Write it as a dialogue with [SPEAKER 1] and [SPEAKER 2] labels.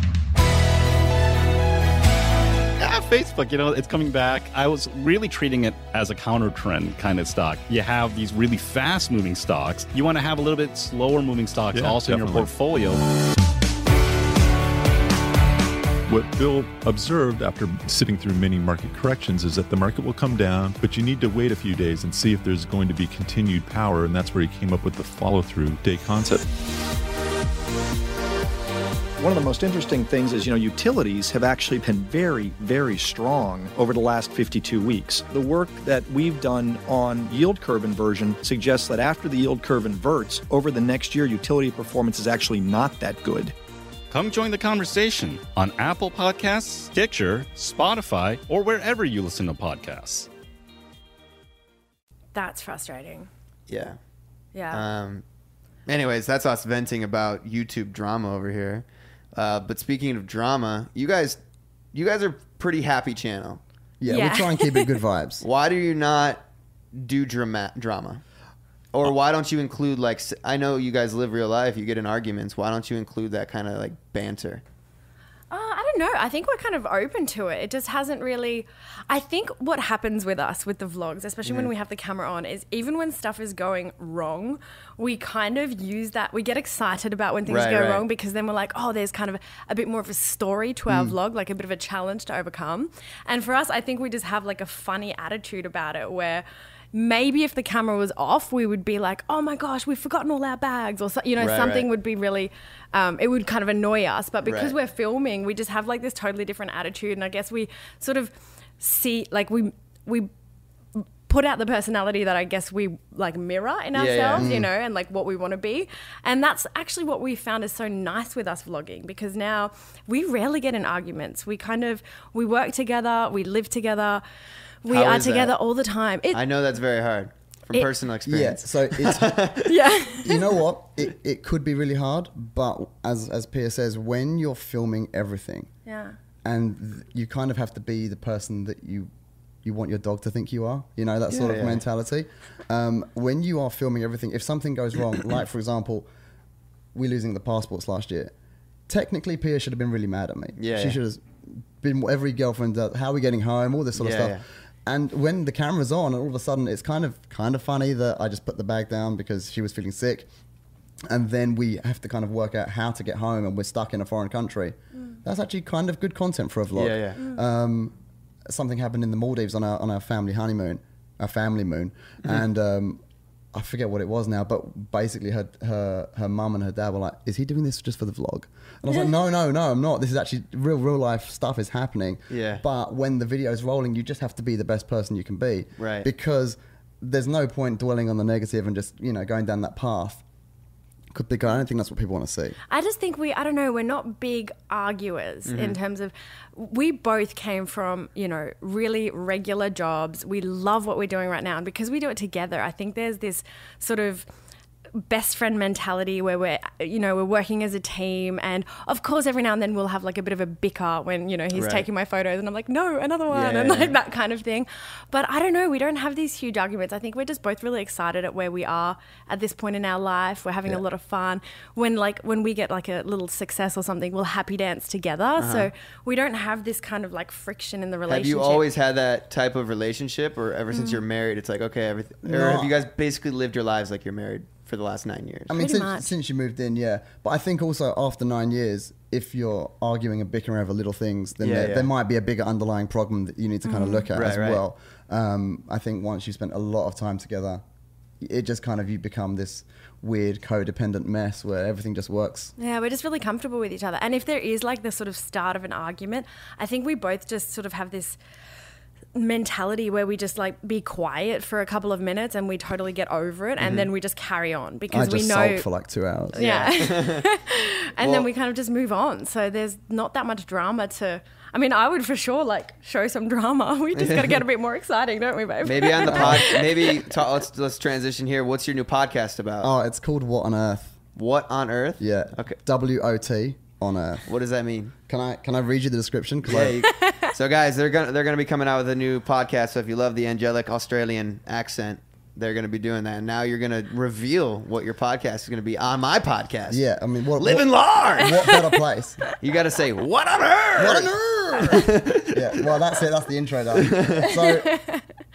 [SPEAKER 1] Ah, Facebook, you know, it's coming back. I was really treating it as a counter trend kind of stock. You have these really fast moving stocks. You want to have a little bit slower moving stocks
[SPEAKER 2] Yeah,
[SPEAKER 1] also in
[SPEAKER 2] definitely.
[SPEAKER 1] your portfolio.
[SPEAKER 2] What Bill observed after sitting through many market corrections is that the market will come down, but you need to wait a few days and see if there's going to be continued power. And that's where he came up with the follow through day concept.
[SPEAKER 3] One of the most interesting things is, you know, utilities have actually been very, very strong over the last 52 weeks. The work that we've done on yield curve inversion suggests that after the yield curve inverts, over the next year, utility performance is actually not that good.
[SPEAKER 1] Come join the conversation on Apple Podcasts, Stitcher, Spotify, or wherever you listen to podcasts.
[SPEAKER 4] That's frustrating.
[SPEAKER 5] Yeah.
[SPEAKER 4] Yeah.
[SPEAKER 5] Um, anyways, that's us venting about YouTube drama over here. Uh, but speaking of drama, you guys, you guys are pretty happy channel.
[SPEAKER 6] Yeah,
[SPEAKER 4] Yeah.
[SPEAKER 6] we try and keep it good vibes.
[SPEAKER 5] Why do you not do drama drama? Or why don't you include like s- I know you guys live real life, you get in arguments. Why don't you include that kind of like banter?
[SPEAKER 4] Uh, I don't know. I think we're kind of open to it. It just hasn't really. I think what happens with us with the vlogs, especially when we have the camera on, is even when stuff is going wrong, we kind of use that. We get excited about when things
[SPEAKER 5] Right,
[SPEAKER 4] go
[SPEAKER 5] right.
[SPEAKER 4] wrong because then we're like, oh, there's kind of a bit more of a story to
[SPEAKER 5] Hmm.
[SPEAKER 4] our vlog, like a bit of a challenge to overcome. And for us, I think we just have like a funny attitude about it where. Maybe if the camera was off, we would be like, "Oh my gosh, we've forgotten all our bags," or so, you know,
[SPEAKER 5] Right,
[SPEAKER 4] something
[SPEAKER 5] right.
[SPEAKER 4] would be really. Um, it would kind of annoy us, but
[SPEAKER 5] Right.
[SPEAKER 4] because we're filming, we just have like this totally different attitude. And I guess we sort of see like we we put out the personality that I guess we like mirror in
[SPEAKER 5] Yeah, Mm. yeah.
[SPEAKER 4] ourselves, you know, and like what we want to be. And that's actually what we found is so nice with us vlogging because now we rarely get in arguments. We kind of we work together, we live together, we
[SPEAKER 5] How
[SPEAKER 4] are
[SPEAKER 5] is that?
[SPEAKER 4] together all the time. It,
[SPEAKER 5] I know that's very hard from
[SPEAKER 4] It-
[SPEAKER 5] personal
[SPEAKER 6] yeah,
[SPEAKER 5] experience.
[SPEAKER 6] so it's,
[SPEAKER 4] yeah.
[SPEAKER 6] you know what? It, it could be really hard, but as, as Pierre says, when you're filming everything,
[SPEAKER 4] yeah.
[SPEAKER 6] and th- you kind of have to be the person that you you want your dog to think you are you know that sort of
[SPEAKER 5] Yeah, yeah.
[SPEAKER 6] mentality um, when you are filming everything if something goes wrong like for example we losing the passports last year technically pia should have been really mad at me
[SPEAKER 5] Yeah,
[SPEAKER 6] she
[SPEAKER 5] yeah.
[SPEAKER 6] should have been what every girlfriend does how are we getting home all this sort
[SPEAKER 5] Yeah,
[SPEAKER 6] of stuff and when the camera's on and all of a sudden it's kind of kind of funny that i just put the bag down because she was feeling sick and then we have to kind of work out how to get home and we're stuck in a foreign country that's actually kind of good content for a vlog
[SPEAKER 5] Mm. Yeah, yeah.
[SPEAKER 6] um, something happened in the Maldives on our on our family honeymoon, our family moon,
[SPEAKER 5] Mm-hmm.
[SPEAKER 6] and um, I forget what it was now. But basically, her her her mum and her dad were like, "Is he doing this just for the vlog?" And I was like, "No, no, no, I'm not. This is actually real, real life stuff is happening."
[SPEAKER 5] Yeah.
[SPEAKER 6] But when the video is rolling, you just have to be the best person you can be,
[SPEAKER 5] Right.
[SPEAKER 6] Because there's no point dwelling on the negative and just you know going down that path. Could be. I don't think that's what people want to see.
[SPEAKER 4] I just think we, I don't know, we're not big arguers
[SPEAKER 5] Mm-hmm.
[SPEAKER 4] in terms of, we both came from, you know, really regular jobs. We love what we're doing right now. And because we do it together, I think there's this sort of, best friend mentality where we're you know we're working as a team and of course every now and then we'll have like a bit of a bicker when you know he's
[SPEAKER 5] Right.
[SPEAKER 4] taking my photos and I'm like no another one
[SPEAKER 5] Yeah,
[SPEAKER 4] and
[SPEAKER 5] yeah,
[SPEAKER 4] like
[SPEAKER 5] yeah.
[SPEAKER 4] that kind of thing but I don't know we don't have these huge arguments I think we're just both really excited at where we are at this point in our life we're having a lot of fun when like when we get like a little success or something we'll happy dance together so we don't have this kind of like friction in the
[SPEAKER 5] Have
[SPEAKER 4] relationship
[SPEAKER 5] you always had that type of relationship, or ever since you're married, it's like okay, everything? Or have
[SPEAKER 6] No.
[SPEAKER 5] you guys basically lived your lives like you're married for the last nine years?
[SPEAKER 6] I mean,
[SPEAKER 4] Pretty much.
[SPEAKER 6] since, since you moved in, yeah. But I think also after nine years, if you're arguing and bickering over little things, then
[SPEAKER 5] Yeah,
[SPEAKER 6] there,
[SPEAKER 5] yeah.
[SPEAKER 6] there might be a bigger underlying problem that you need to kind of
[SPEAKER 4] Mm.
[SPEAKER 6] look at
[SPEAKER 5] Right,
[SPEAKER 6] as
[SPEAKER 5] right.
[SPEAKER 6] well. Um, I think once you spend a lot of time together, it just kind of you become this weird codependent mess where everything just works.
[SPEAKER 4] Yeah, we're just really comfortable with each other. And if there is like the sort of start of an argument, I think we both just sort of have this mentality where we just like be quiet for a couple of minutes and we totally get over it and then we just carry on
[SPEAKER 6] I
[SPEAKER 4] because
[SPEAKER 6] just
[SPEAKER 4] we know
[SPEAKER 6] sulk for like two hours.
[SPEAKER 4] yeah. and
[SPEAKER 5] Well-
[SPEAKER 4] then we kind of just move on. So there's not that much drama to I mean, I would for sure like show some drama. We just got to get a bit more exciting, don't we, babe?
[SPEAKER 5] Maybe on the pod. Maybe ta let's let's transition here. What's your new podcast about?
[SPEAKER 6] Oh, it's called What on Earth.
[SPEAKER 5] what on earth?
[SPEAKER 6] Yeah.
[SPEAKER 5] Okay.
[SPEAKER 6] W O T on Earth.
[SPEAKER 5] What does that mean?
[SPEAKER 6] Can I can I read you the description? 'Cause I-
[SPEAKER 5] Yeah, you- so guys, they're gonna they're gonna be coming out with a new podcast. So if you love the angelic Australian accent, they're gonna be doing that. And now you're gonna reveal what your podcast is gonna be on my podcast.
[SPEAKER 6] yeah. I mean, what
[SPEAKER 5] living
[SPEAKER 6] what,
[SPEAKER 5] large.
[SPEAKER 6] what better place?
[SPEAKER 5] you gotta say what on earth.
[SPEAKER 6] What a nerd! yeah, well, that's it. That's the intro, darling. So,